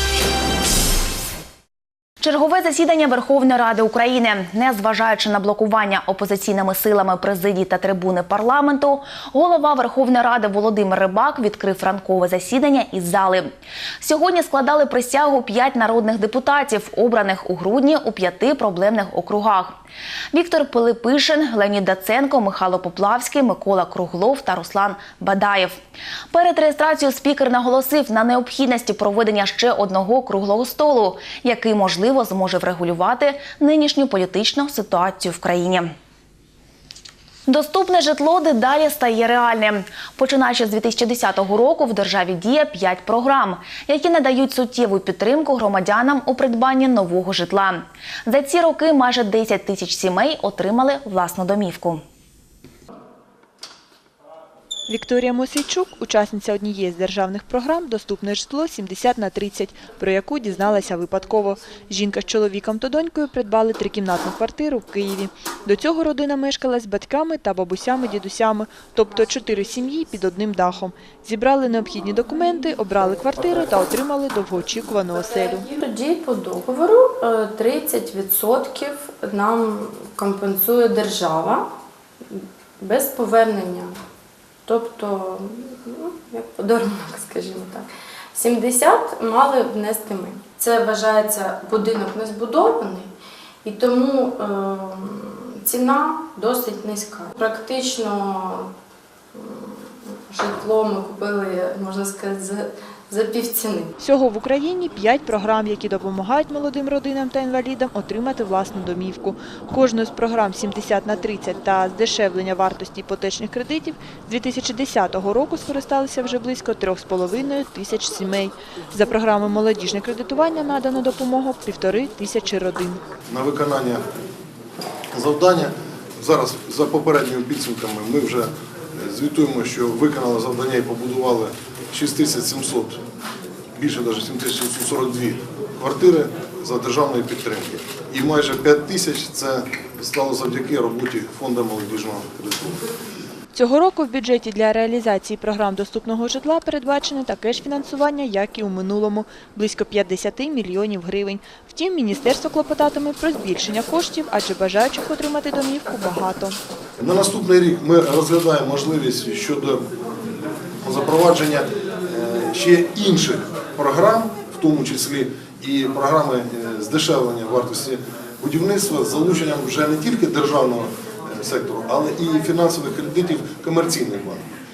Чергове засідання Верховної Ради України, незважаючи на блокування опозиційними силами президії та трибуни парламенту, голова Верховної Ради Володимир Рибак відкрив ранкове засідання із зали. Сьогодні складали присягу п'ять народних депутатів, обраних у грудні у п'яти проблемних округах. Віктор Пилипишин, Леонід Даценко, Михайло Поплавський, Микола Круглов та Руслан Бадаєв. Перед реєстрацією спікер наголосив на необхідності проведення ще одного круглого столу, який можливо зможе врегулювати нинішню політичну ситуацію в країні. Доступне житло дедалі стає реальним. Починаючи з 2010 року в державі діє 5 програм, які надають суттєву підтримку громадянам у придбанні нового житла. За ці роки майже 10 тисяч сімей отримали власну домівку. Вікторія Мосійчук, учасниця однієї з державних програм «Доступне житло 70 на 30», про яку дізналася випадково. Жінка з чоловіком та донькою придбали трикімнатну квартиру в Києві. До цього родина мешкала з батьками та бабусями-дідусями, тобто чотири сім'ї під одним дахом. Зібрали необхідні документи, обрали квартиру та отримали довгоочікувану оселю. Тоді по договору е, 30% нам компенсує держава без повернення. Тобто, ну, як подарунок, скажімо так. 70 мали внести ми. Це вважається будинок не збудований, і тому е, ціна досить низька. Практично житло ми купили, можна сказати, за півціни. Всього в Україні п'ять програм, які допомагають молодим родинам та інвалідам отримати власну домівку. Кожною з програм 70 на 30 та здешевлення вартості іпотечних кредитів з 2010 року скористалися вже близько 3,5 тисяч сімей. За програмою молодіжне кредитування надано допомогу півтори тисячі родин. на виконання завдання. Зараз за попередніми підсумками ми вже звітуємо, що виконали завдання і побудували 6700, більше навіть 7742 квартири за державної підтримки. І майже 5 тисяч це стало завдяки роботі фонду молодіжного кредитування. Цього року в бюджеті для реалізації програм доступного житла передбачено таке ж фінансування, як і у минулому – близько 50 мільйонів гривень. Втім, міністерство клопотатиме про збільшення коштів, адже бажаючих отримати домівку багато. На наступний рік ми розглядаємо можливість щодо запровадження ще інших програм, в тому числі і програми е, здешевлення вартості будівництва з залученням вже не тільки державного е, сектору, але і фінансових кредитів комерційних банків.